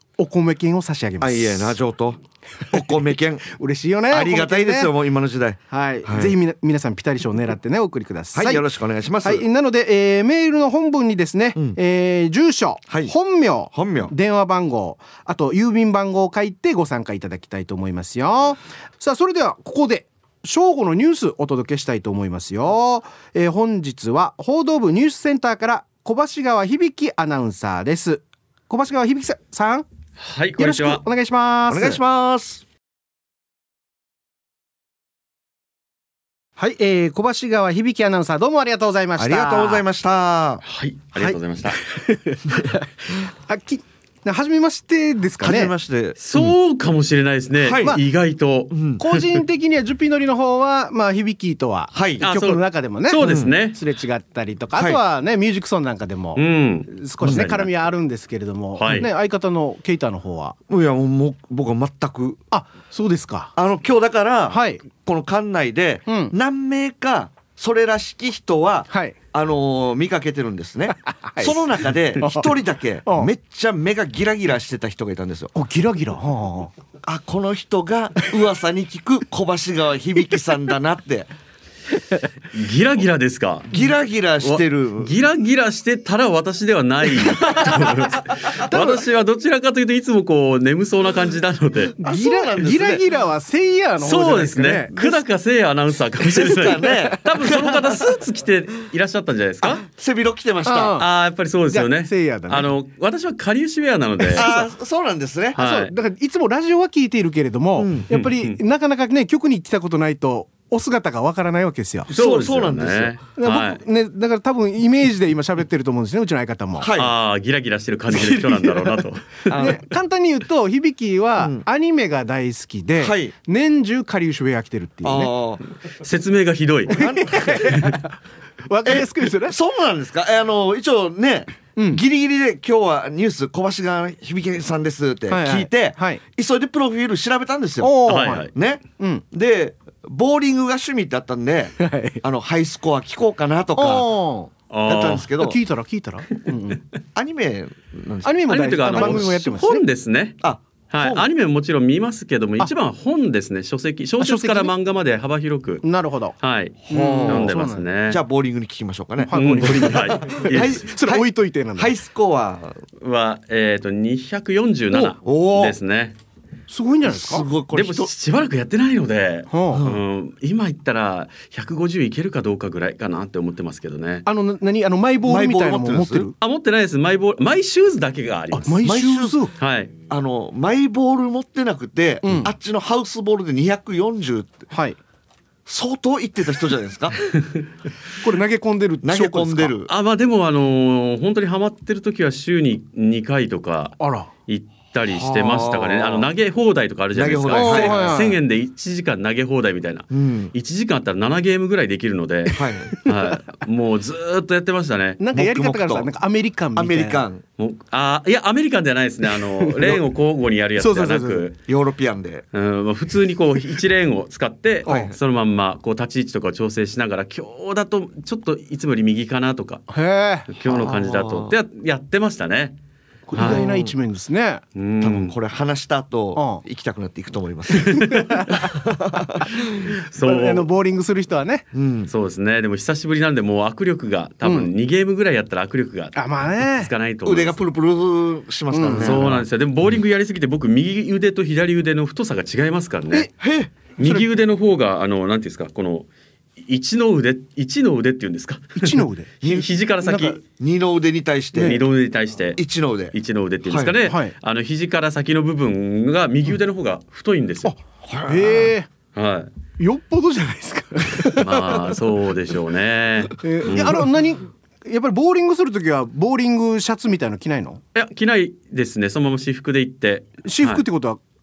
お米券を差し上げまあすいいえな上等お米 券嬉しいよねありがたいですよお米券ねもう今の時代はい、はいぜひみな皆さんピタリ賞を狙ってねお送りください、はいよろしくお願いしますはい、なので、えーメールの本文にですね、んえー住所、はい本名本名電話番号あと郵便番号を書いてご参加いただきたいと思いますよさあそれではここで正午のニュースお届けしたいと思いますよ、えー本日は報道部ニュースセンターから小橋川響アナウンサーです小橋川響さんよはい、こんろにしちくはお。願いしますお願いしますはい、えー、小橋川響アナウンサーどうもありがとうございましたありがとうございましたはい、ありがとうございました。あきな初めましてですかはねじめましてそうかもしれないですね。はいまあ意外と。うん個人的にはジュピノリの方はまあ響きとははいあ曲の中でもねそうですね。すれ違ったりとかあはいとはねミュージックソンなんかでもうん。少しねまさに絡みはあるんですけれどもはいね相方のケイタの方はいやもう僕は全くあそうですかあの今日だから、はいこの館内で、うん何名かそれらしき人は、はいあのー見かけてるんですね、 いその中 で一人だけうんめっちゃ目がギラギラしてた人がいたんですよおギラギラはああこの人が 噂に聞く小橋川響さんだなってギラギラですか。ギラギラしてるわギラギラしてたら私ではない私はどちらかというといつもこう眠そうな感じなのであギラギラギラはセイヤーの方じゃなそいうでですかすねね久高誠也アナウンサーかもしれないですかね 多分その方スーツ着ていらっしゃったんじゃないですか背広来てましあたああやっぱりそうですよじゃあねせいやだねあの私はかりゆしウェアなのであーそうなんですね、はいそうだからいつもラジオは聞いているけれどもうんやっぱりなかなかね局に来たことないとお姿がわからないわけですよそうで すそうそようなんですよねだからはい僕ねだから多分イメージで今喋ってると思うんですねうちの相方も。はいああギラギラしてる感じの人なんだろうなと。あで簡単に言うと響はうんアニメが大好きで、はい年中かりゆしウェア着てるっていうねあー説明がひどい。わかりやすくですよねそうなんですか。えあの一応ね、うんギリギリで今日はニュース小橋川響さんですってはいはい聞いて、はい急いでプロフィール調べたんですよ。おーはいはいね、うんでボーリングが趣味だったんで、はいあのハイスコア聞こうかなとかおーだったんですけど、聞いたら聞いたら、うんうんアニメなんで すアか。ニメもアニメ大というかあ好きの番組もやってますね本ですね。あ、はい、本アニメももちろん見ますけどもあ一番は本ですね書籍小説から書籍漫画まで幅広く、なるほど。はい、うん読んでますね。じゃあボーリングに聞きましょうかね。はういんもうはい、いい はでい、すそれ置いといてなんだ。ハイスコアはえっ、と247おおですね。すごいんじゃないですすか。ごいこでれも一ししばらくやってないので、はあうん、今言ったら150いけるかどうかぐらいかなって思ってますけどね。あの、な何、あの、マイボールみたいなのもマイボ持ールっ持るっててる。あ持ってないですマイボールマイシューズだけがあります。マイマイシュシューーズズ。はいあのマイボール持ってなくて、うんあっちのハウスボールで240ってはい。相当いってた人じゃないで すかこれ投げ込んでる。投げ込んで。るあまあでもあのー本当にハマってる時は週に2回とかあら。行ったりしてましたかねはああの投げ放題とかあるじゃないですか、投げ放題せんはいはいはい1000円で1時間投げ放題みたいな、うん1時間あったら7ゲームぐらいできるので、はいはい、もうずーっとやってましたね。なんかやり方からさ、黙々なとんかアメリカンみたアいな。メリカ。ンもうあーいやアメリカンじゃないですねあ のレーンを交互にやるやつじゃなそうそうそうそく。ヨーロピアンでうんまあ普通にこう1レーンを使ってはいそのまんまこう立ち位置とかを調整しながら今日だとちょっといつもより右かなとかへえ。今日の感じだとあってややってましたね。これ意外な一面ですね。うん多分これ話した後、う行きたくなっていくと思い ます、そあのうボーリングする人はね。うん、そうですねでも久しぶりなんでもう握力が多分2ゲームぐらいやったら握力があ、まあつね。かないと思い腕がますプルプルしますからね、うんそうなんですよでもボーリングやりすぎて僕右腕と左腕の太さが違いますからね。へえ右腕の方があのなんていうんですかこの一の腕一の腕っていうんですか一の腕。 ひ肘から先なんか二の腕に対し二ての腕に対して一の腕一の腕っていうんですかね、はいはいあの肘から先の部分が右腕の方が太いんですよ、へえ。はよっぽどじゃないですか。いまあそうでしょ うねえーいやあの、何。やっぱりボーリングするときは、ボーリングシャツみたいなの着ないの。いや着ないですねそのまま私服で行って私服っはいてことは。